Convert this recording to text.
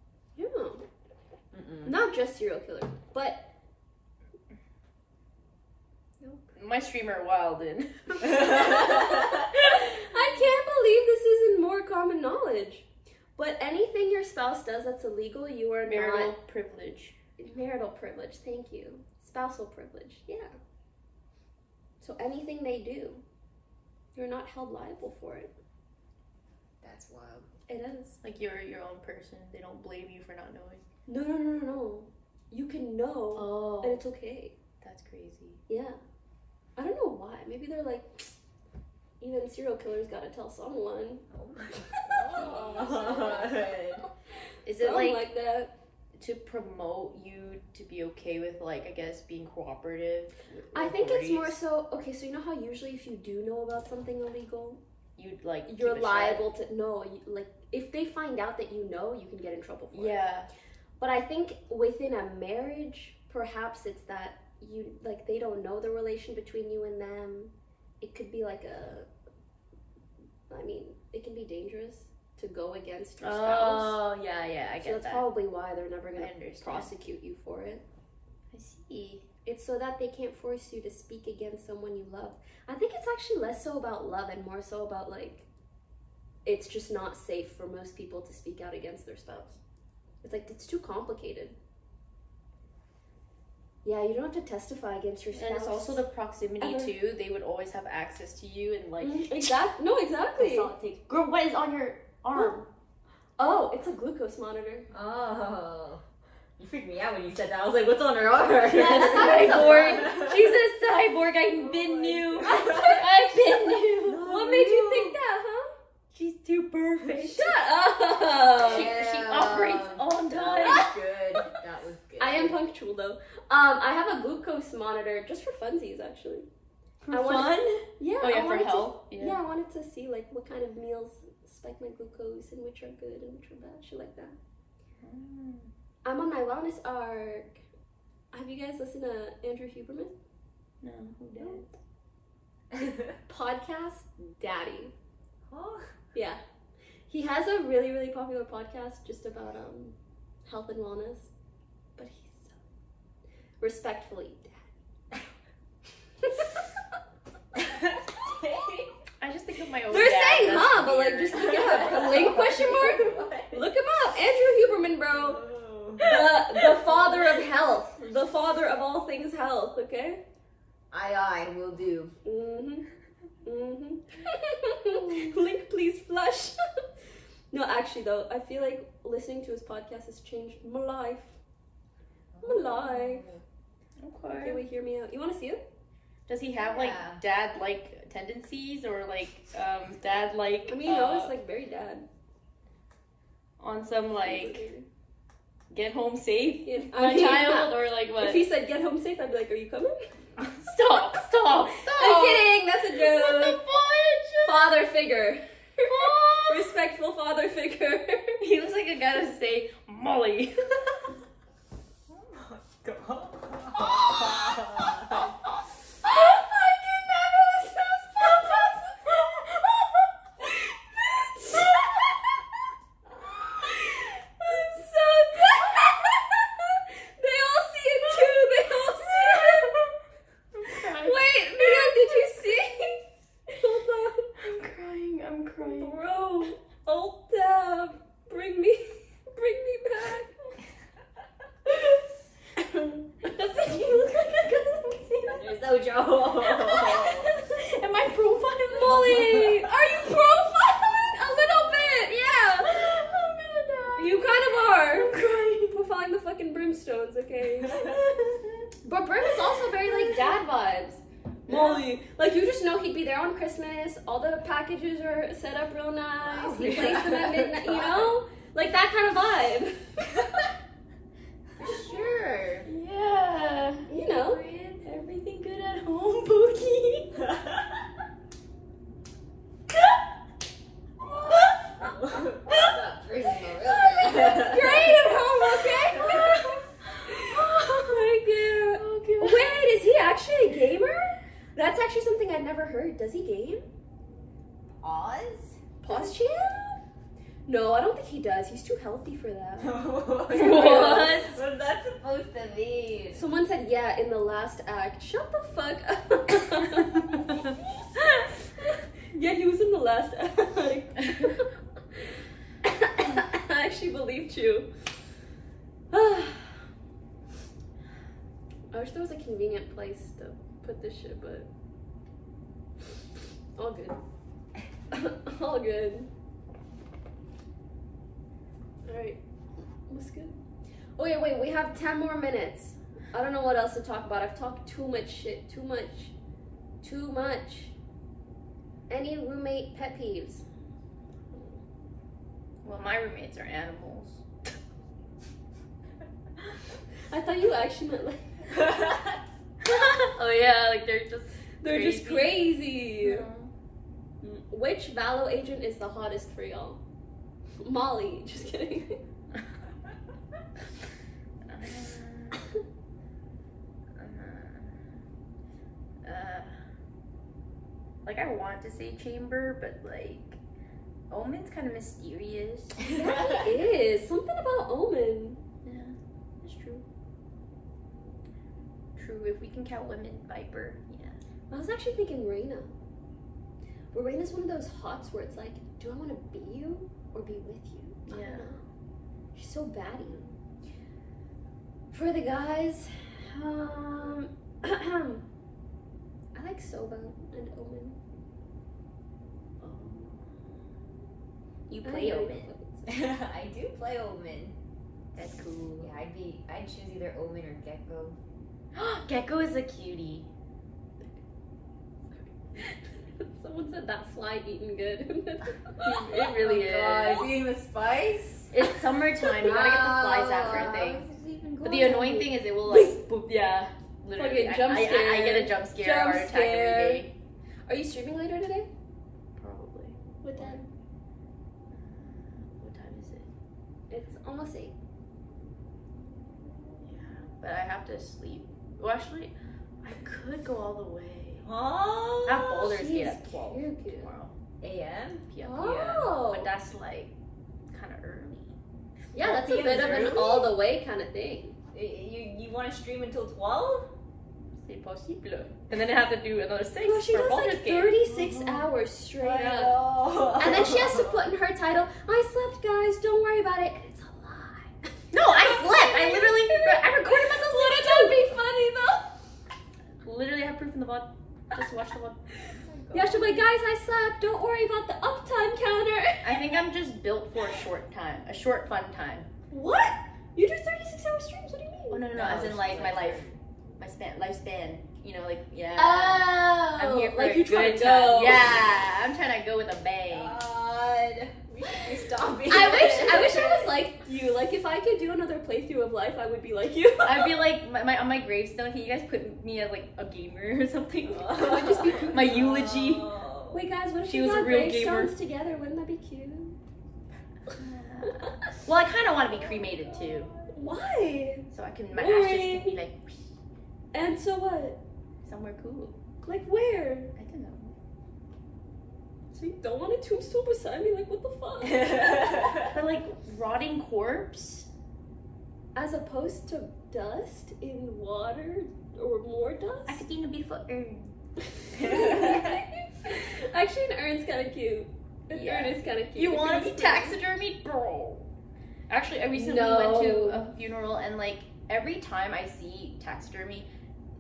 Yeah. Mm-mm. Not just serial killer, but My streamer Wilden. I can't believe this isn't more common knowledge. But anything your spouse does that's illegal, you are Marital privilege. not marital privilege. Thank you. Spousal privilege. Yeah. So anything they do, you're not held liable for it. That's wild. It is. Like you're your own person. They don't blame you for not knowing. No, no, no, no, no. You can know, oh, and it's okay. that's crazy. Yeah. I don't know why. Maybe they're like, even serial killers gotta tell someone. Oh my god. Is it like, like that? to promote you to be okay with like I guess being cooperative? I think it's more so okay. So you know how usually if you do know about something illegal, you'd like you're liable to no. You, like if they find out that you know, you can get in trouble for it. Yeah. But I think within a marriage, perhaps it's that you like they don't know the relation between you and them. It could be like a. I mean, it can be dangerous to go against your oh, spouse. Oh yeah, yeah, I so get that's that. probably why they're never gonna prosecute you for it. I see. It's so that they can't force you to speak against someone you love. I think it's actually less so about love and more so about like it's just not safe for most people to speak out against their spouse. It's like it's too complicated. Yeah, you don't have to testify against your spouse. And it's also the proximity Ever. too. They would always have access to you and like Mm, exact. No, exactly. That's all it takes. Girl, what is on your arm? Oh, it's a glucose monitor. Oh. You freaked me out when you said that. I was like, what's on her arm? cyborg. She's a cyborg. I've been new. I've been new. What made you think that, huh? She's too perfect. Shut up. She, she operates on That time. was good. That was good. I am punctual though. Um, I have a glucose monitor just for funsies, actually. For I fun? Yeah. Oh I yeah, for wanted to- health. yeah. I wanted to see like what kind of meals spike my glucose and which are good and which are bad, shit like that. Mm. I'm on my wellness arc. Have you guys listened to Andrew Huberman No, who did? podcast? Daddy. Huh? Yeah. He has a really, really popular podcast just about um health and wellness. But he's so respectfully dad. I just think of my own. They're dad. saying That's huh, but like just look it up. A link question mark? Look him up. Andrew Huberman, bro. The the father of health. The father of all things health, okay? Aye, aye, will do. Mm-hmm. Mm-hmm. Link please flush. no, actually though, I feel like listening to his podcast has changed my life. My life. Okay, Can we hear me out. You wanna see it? Does he have like Yeah. dad like tendencies or like um dad like I mean, no, uh, it's like very dad. on some like get home safe Yeah, I my mean, child or like what? If he said get home safe, I'd be like, are you coming? Stop! Stop! Stop! I'm kidding. That's a joke. What the joke. fudge? Father figure. Oh. Respectful father figure. he looks like a guy to say Molly. I can never this I'm so dead. They all see it too. They all see it. Wait, Mia, did you see? Hold I'm crying. I'm on. crying. Bro, alt tab. Bring me, bring me back. Doesn't he look like a good There's Ojo. Am I profiling Molly, are you profiling? A little bit, yeah. I'm gonna die. You kind of are. I'm crying. Profiling the fucking brimstones, okay? But Brim is also very like dad vibes. Molly, like you just know he'd be there on Christmas. All the packages are set up real nice. Wow. He plays them at midnight, you know, like that kind of vibe. For sure. Yeah. You know. Everything good at home, Bookie? Great at home, okay? oh my god. Wait, is he actually a gamer? That's actually something I'd never heard. Does he game? Oz? Pause champ? No, I don't think he does. He's too healthy for that. what? What? was that supposed to mean? Someone said, yeah, in the last act. Shut the fuck up. yeah, he was in the last act. I actually believed you. I wish there was a convenient place to put this shit, but all good. all good. Alright. What's good? Oh yeah, wait, we have 10 more minutes. I don't know what else to talk about. I've talked too much shit. Too much. Too much. Any roommate pet peeves? Well, my roommates are animals. I thought you actually meant like oh yeah, like they're just they're just crazy. No. Mm, which Valo agent is the hottest for y'all? Molly. Just kidding. Uh, uh, uh, like I want to say chamber, but like Omen's kind of mysterious. yeah, it is. Something about Omen. Yeah, that's true. True, if we can count women, Viper. Yeah. I was actually thinking Reyna. But Reyna's one of those hots where it's like, do I want to be you or be with you? I Yeah. She's so batty. For the guys, Um, I like Sova and Omen. You play like Omen. Omen. I do play Omen. That's cool. Yeah, I'd be. I'd choose either Omen or Gekko. Gekko is a cutie. Someone said that fly eating good. It really oh God, is. eating with spice. It's summertime. You gotta get the flies after a Wow, thing. how is this even But the annoying thing is it will like boop, yeah. Literally, Fucking I, jump I, I, I get a jump scare Jump heart attack scare. every day. Are you streaming later today? Probably. What time? What time is it? It's almost eight. Yeah, but I have to sleep. Well, actually, I could go all the way. Oh. I have Baldur's Gate at 12 cute, tomorrow. A.M. PM. Oh. But that's like kind of early. Yeah, that's a 12 bit of an early? all the way kind of thing. You you want to stream until twelve? C'est possible. And then I have to do another six Well, she for does like 36 Mhm. hours straight up. And then she has to put in her title, I slept, guys, don't worry about it. And it's a lie. No, I slept. I literally, I recorded myself sleeping That'd too. be funny though. Literally have proof in the VOD. Just watch the VOD. Yeah, she'll be like, guys, I slept. Don't worry about the uptime counter. I think I'm just built for a short time, a short fun time. What? You do 36 hour streams? What do you mean? Oh no, no, no, No, as in like my like- life, my span, lifespan. You know, like yeah. Oh, I'm here for like you good trying to time. go. Yeah, I'm trying to go with a bang. God, we should be. I wish I wish. I was like you. Like if I could do another playthrough of life, I would be like you. I'd be like my, my on my gravestone. Can you guys put me as like a gamer or something? I'd just be my oh. eulogy. Oh. Wait, guys, what if She we was a got real gravestones gamer. together? Wouldn't that be cute? Well, I kind of want to be cremated too, Why? so I can my ashes can be like And so what? somewhere cool. Like where? I don't. So you don't want a tombstone beside me? Like what the fuck? But like rotting corpse. As opposed to dust in water or more dust. I could be in a beautiful urn. Actually, an urn's kind of cute. An Yeah. urn is kind of cute. You want to be was taxidermied, bro? Actually, I recently No. went to a funeral, and like every time I see taxidermy,